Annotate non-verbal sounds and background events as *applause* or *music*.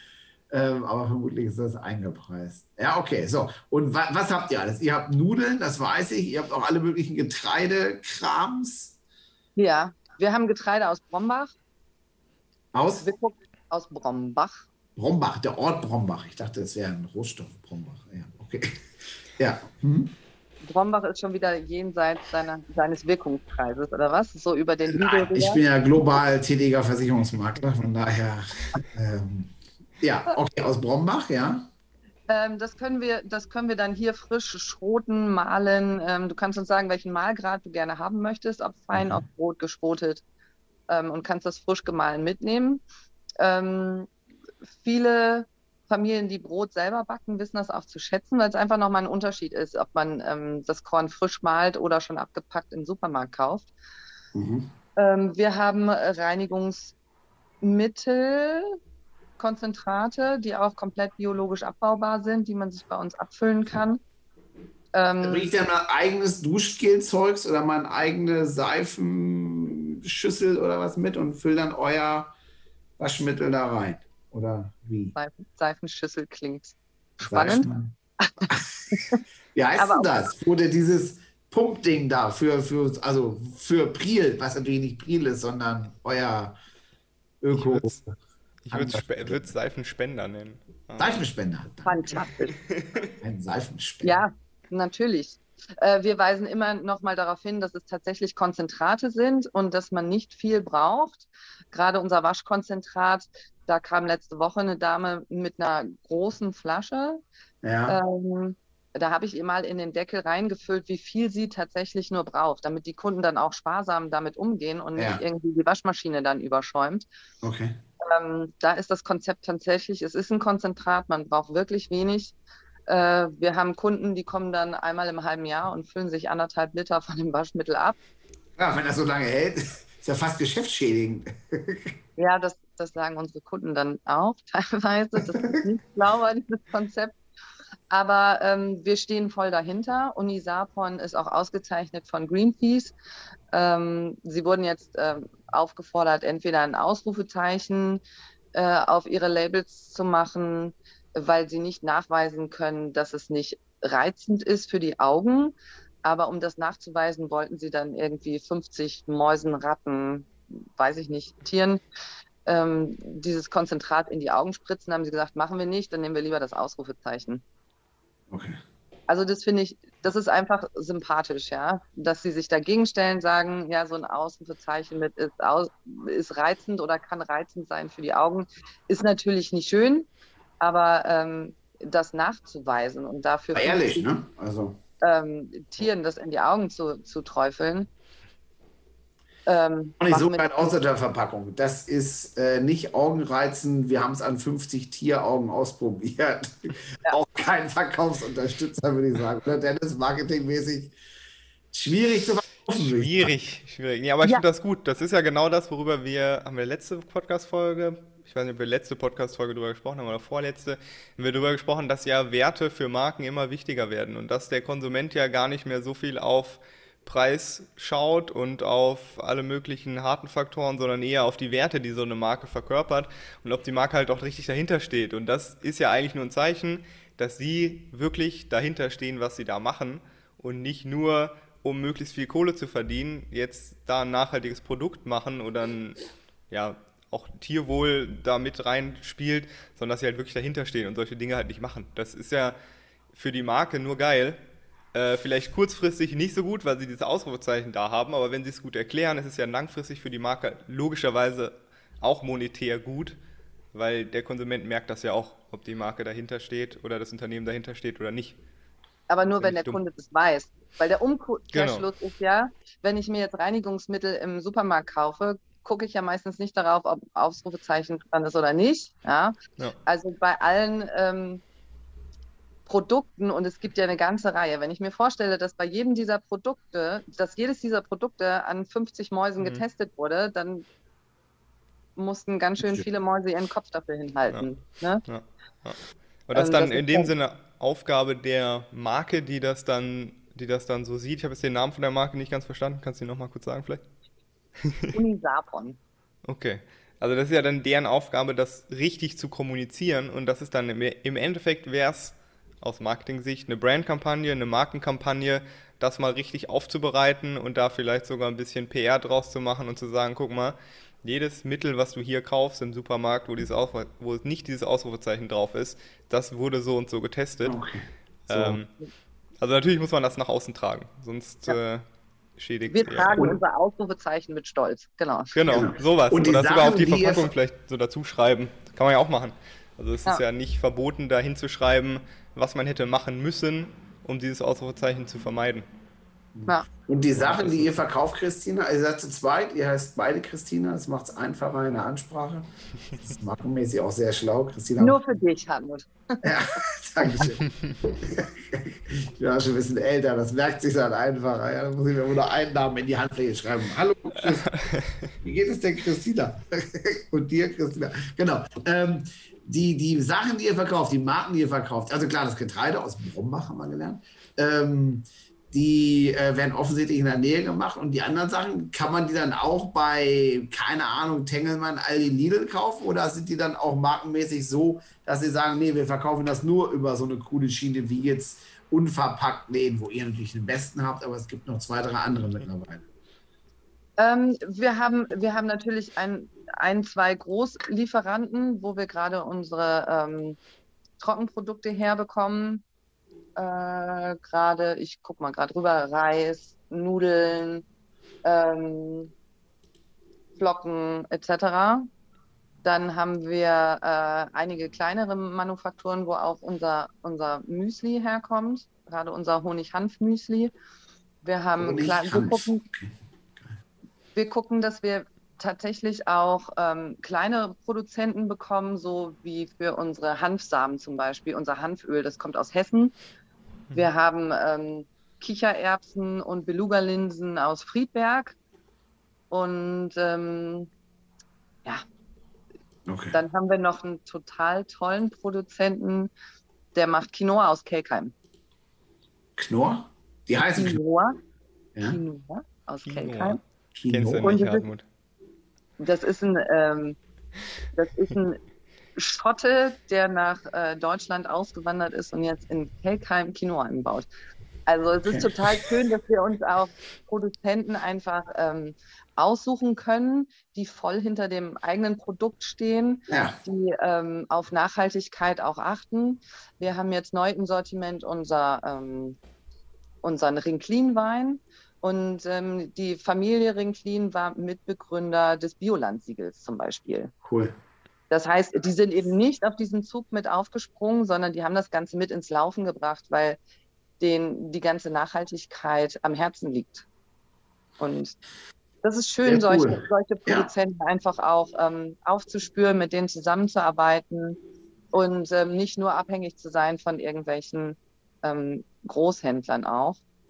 Ähm, aber vermutlich ist das eingepreist. Ja, okay, so. Und wa was habt ihr alles? Ihr habt Nudeln, das weiß ich. Ihr habt auch alle möglichen Getreidekrams. Ja, wir haben Getreide aus Brombach. Aus? Aus Brombach. Brombach, der Ort Brombach. Ich dachte, es wäre ein Rohstoff Brombach. Ja, okay. *laughs* Ja. Hm. Brombach ist schon wieder jenseits seiner, seines Wirkungskreises, oder was? So über den Hügel. ich bin ja global tätiger Versicherungsmakler, von daher. Ähm, ja, okay, aus Brombach, ja. Ähm, das, können wir, das können wir dann hier frisch schroten, mahlen. Ähm, du kannst uns sagen, welchen Mahlgrad du gerne haben möchtest, ob fein, mhm. ob rot geschrotet ähm, und kannst das frisch gemahlen mitnehmen. Ähm, viele Familien, die Brot selber backen, wissen das auch zu schätzen, weil es einfach nochmal ein Unterschied ist, ob man ähm, das Korn frisch malt oder schon abgepackt im Supermarkt kauft. Mhm. Ähm, wir haben Reinigungsmittel, Konzentrate, die auch komplett biologisch abbaubar sind, die man sich bei uns abfüllen kann. Ähm, Bringe ich dann mein eigenes Duschgelzeugs oder meine eigene Seifenschüssel oder was mit und fülle dann euer Waschmittel da rein? Oder wie? Seifen, Seifenschüssel klingt spannend. *laughs* wie heißt denn das? Oder dieses Pumpding da für, für, also für Priel, was natürlich nicht Priel ist, sondern euer Öko. Ich würde es Seifenspender nennen. Ah. Seifenspender. Fantastisch. *laughs* Ein Seifenspender. Ja, natürlich. Äh, wir weisen immer noch mal darauf hin, dass es tatsächlich Konzentrate sind und dass man nicht viel braucht. Gerade unser Waschkonzentrat, da kam letzte Woche eine Dame mit einer großen Flasche. Ja. Ähm, da habe ich ihr mal in den Deckel reingefüllt, wie viel sie tatsächlich nur braucht, damit die Kunden dann auch sparsam damit umgehen und ja. nicht irgendwie die Waschmaschine dann überschäumt. Okay. Ähm, da ist das Konzept tatsächlich, es ist ein Konzentrat, man braucht wirklich wenig. Äh, wir haben Kunden, die kommen dann einmal im halben Jahr und füllen sich anderthalb Liter von dem Waschmittel ab. Ja, wenn das so lange hält, *laughs* ist ja fast geschäftsschädigend. ja, das, das sagen unsere Kunden dann auch *laughs* teilweise. Das ist nicht sauber, dieses Konzept. Aber ähm, wir stehen voll dahinter. Unisapon ist auch ausgezeichnet von Greenpeace. Ähm, sie wurden jetzt ähm, aufgefordert, entweder ein Ausrufezeichen äh, auf ihre Labels zu machen, weil sie nicht nachweisen können, dass es nicht reizend ist für die Augen. Aber um das nachzuweisen, wollten sie dann irgendwie 50 Mäusen, Ratten, weiß ich nicht, Tieren ähm, dieses Konzentrat in die Augen spritzen. Haben sie gesagt, machen wir nicht, dann nehmen wir lieber das Ausrufezeichen. Okay. Also das finde ich, das ist einfach sympathisch, ja, dass sie sich dagegen stellen, sagen, ja, so ein Ausrufezeichen mit ist, aus, ist reizend oder kann reizend sein für die Augen, ist natürlich nicht schön, aber ähm, das nachzuweisen und dafür ehrlich, ne? Also ähm, Tieren das in die Augen zu, zu träufeln, ähm, auch nicht so weit außer der Verpackung. Das ist äh, nicht Augenreizen. Wir haben es an 50 Tieraugen ausprobiert. *laughs* Ja. auch kein Verkaufsunterstützer, würde ich sagen. Oder Dennis, marketingmäßig schwierig zu verkaufen. Schwierig, schwierig. Nee, aber ich ja. finde das gut. Das ist ja genau das, worüber wir, haben wir letzte Podcast-Folge, ich weiß nicht, ob wir letzte Podcast-Folge darüber gesprochen haben oder vorletzte, haben wir darüber gesprochen, dass ja Werte für Marken immer wichtiger werden und dass der Konsument ja gar nicht mehr so viel auf Preis schaut und auf alle möglichen harten Faktoren, sondern eher auf die Werte, die so eine Marke verkörpert und ob die Marke halt auch richtig dahinter steht. Und das ist ja eigentlich nur ein Zeichen, dass sie wirklich dahinter stehen, was sie da machen und nicht nur, um möglichst viel Kohle zu verdienen, jetzt da ein nachhaltiges Produkt machen oder ein, ja, auch Tierwohl da mit reinspielt, sondern dass sie halt wirklich dahinter stehen und solche Dinge halt nicht machen. Das ist ja für die Marke nur geil, äh, vielleicht kurzfristig nicht so gut, weil sie diese Ausrufezeichen da haben, aber wenn sie es gut erklären, ist es ja langfristig für die Marke logischerweise auch monetär gut, weil der Konsument merkt das ja auch, ob die Marke dahinter steht oder das Unternehmen dahinter steht oder nicht. Aber nur, wenn der dumm. Kunde das weiß. Weil der Umkehrschluss genau. ist ja, wenn ich mir jetzt Reinigungsmittel im Supermarkt kaufe, gucke ich ja meistens nicht darauf, ob Ausrufezeichen dran ist oder nicht. Ja? ja. Also bei allen ähm, Produkten und es gibt ja eine ganze Reihe. Wenn ich mir vorstelle, dass bei jedem dieser Produkte, dass jedes dieser Produkte an 50 Mäusen mhm. getestet wurde, dann mussten ganz schön viele Mäuse ihren Kopf dafür hinhalten. Ja. Ne? Ja. Ja. Und das ähm, dann das in dem Sinne Aufgabe der Marke, die das dann, die das dann so sieht. Ich habe jetzt den Namen von der Marke nicht ganz verstanden. Kannst du ihn nochmal kurz sagen vielleicht? *laughs* Unisapon. okay. Also das ist ja dann deren Aufgabe, das richtig zu kommunizieren und das ist dann im Endeffekt wäre es aus Marketing-Sicht eine Brandkampagne, eine Markenkampagne, das mal richtig aufzubereiten und da vielleicht sogar ein bisschen PR draus zu machen und zu sagen, guck mal, jedes Mittel, was du hier kaufst im Supermarkt, wo, dieses wo nicht dieses Ausrufezeichen drauf ist, das wurde so und so getestet. Okay. So. Ähm, also natürlich muss man das nach außen tragen, sonst ja. äh, schädigt Wir tragen ja. unser Ausrufezeichen mit Stolz, genau. Genau, genau. sowas. Und Oder sogar auf die Verpackung vielleicht so dazu schreiben. Kann man ja auch machen. Also es ja. ist ja nicht verboten, da hinzuschreiben, was man hätte machen müssen, um dieses Ausrufezeichen zu vermeiden. Ja. Und die Sachen, die ihr verkauft, Christina, ihr seid zu zweit, ihr heißt beide Christina, das macht es einfacher in der Ansprache. Das ist markenmäßig auch sehr schlau, Christina. Nur für dich, Hartmut. Ja, *laughs* danke schön. ich bin auch schon ein bisschen älter, das merkt sich dann einfacher. Ja, da muss ich mir nur noch einen Namen in die Handfläche schreiben. Hallo, *laughs* wie geht es denn, Christina? *laughs* Und dir, Christina. Genau. Ähm, die, die Sachen, die ihr verkauft, die Marken, die ihr verkauft, also klar, das Getreide aus Brombach haben wir gelernt. Ähm, die äh, werden offensichtlich in der Nähe gemacht und die anderen Sachen, kann man die dann auch bei, keine Ahnung, Tengelmann, Aldi, Lidl kaufen oder sind die dann auch markenmäßig so, dass sie sagen, nee, wir verkaufen das nur über so eine coole Schiene wie jetzt unverpackt Läden, wo ihr natürlich den besten habt, aber es gibt noch zwei, drei andere mittlerweile. Ähm, wir, haben, wir haben natürlich ein, ein, zwei Großlieferanten, wo wir gerade unsere ähm, Trockenprodukte herbekommen äh, gerade, ich gucke mal gerade rüber, Reis, Nudeln, ähm, Flocken etc. Dann haben wir äh, einige kleinere Manufakturen, wo auch unser, unser Müsli herkommt, gerade unser Honig-Hanf-Müsli. Wir haben Honig wir, gucken, wir gucken, dass wir tatsächlich auch ähm, kleine Produzenten bekommen, so wie für unsere Hanfsamen zum Beispiel. Unser Hanföl, das kommt aus Hessen. Wir haben ähm, Kichererbsen und Beluga-Linsen aus Friedberg. Und ähm, ja, okay. dann haben wir noch einen total tollen Produzenten, der macht Quinoa aus Kelkheim. Knorr? Die heißen Quinoa. Ja? Quinoa aus Quinoa. Kelkheim. Kennst du nicht, Hartmut? Das ist ein, ähm, das ist ein Schotte, der nach äh, Deutschland ausgewandert ist und jetzt in Kelkheim Kino anbaut. Also es ist total schön, dass wir uns auch Produzenten einfach ähm, aussuchen können, die voll hinter dem eigenen Produkt stehen, ja. die ähm, auf Nachhaltigkeit auch achten. Wir haben jetzt neu im Sortiment unser, ähm, unseren Rinklin-Wein. Und ähm, die Familie Rinklin war Mitbegründer des Biolandsiegels zum Beispiel. Cool. Das heißt, die sind eben nicht auf diesen Zug mit aufgesprungen, sondern die haben das Ganze mit ins Laufen gebracht, weil denen die ganze Nachhaltigkeit am Herzen liegt. Und das ist schön, cool. solche, solche, Produzenten ja. einfach auch ähm, aufzuspüren, mit denen zusammenzuarbeiten und ähm, nicht nur abhängig zu sein von irgendwelchen ähm, Großhändlern auch.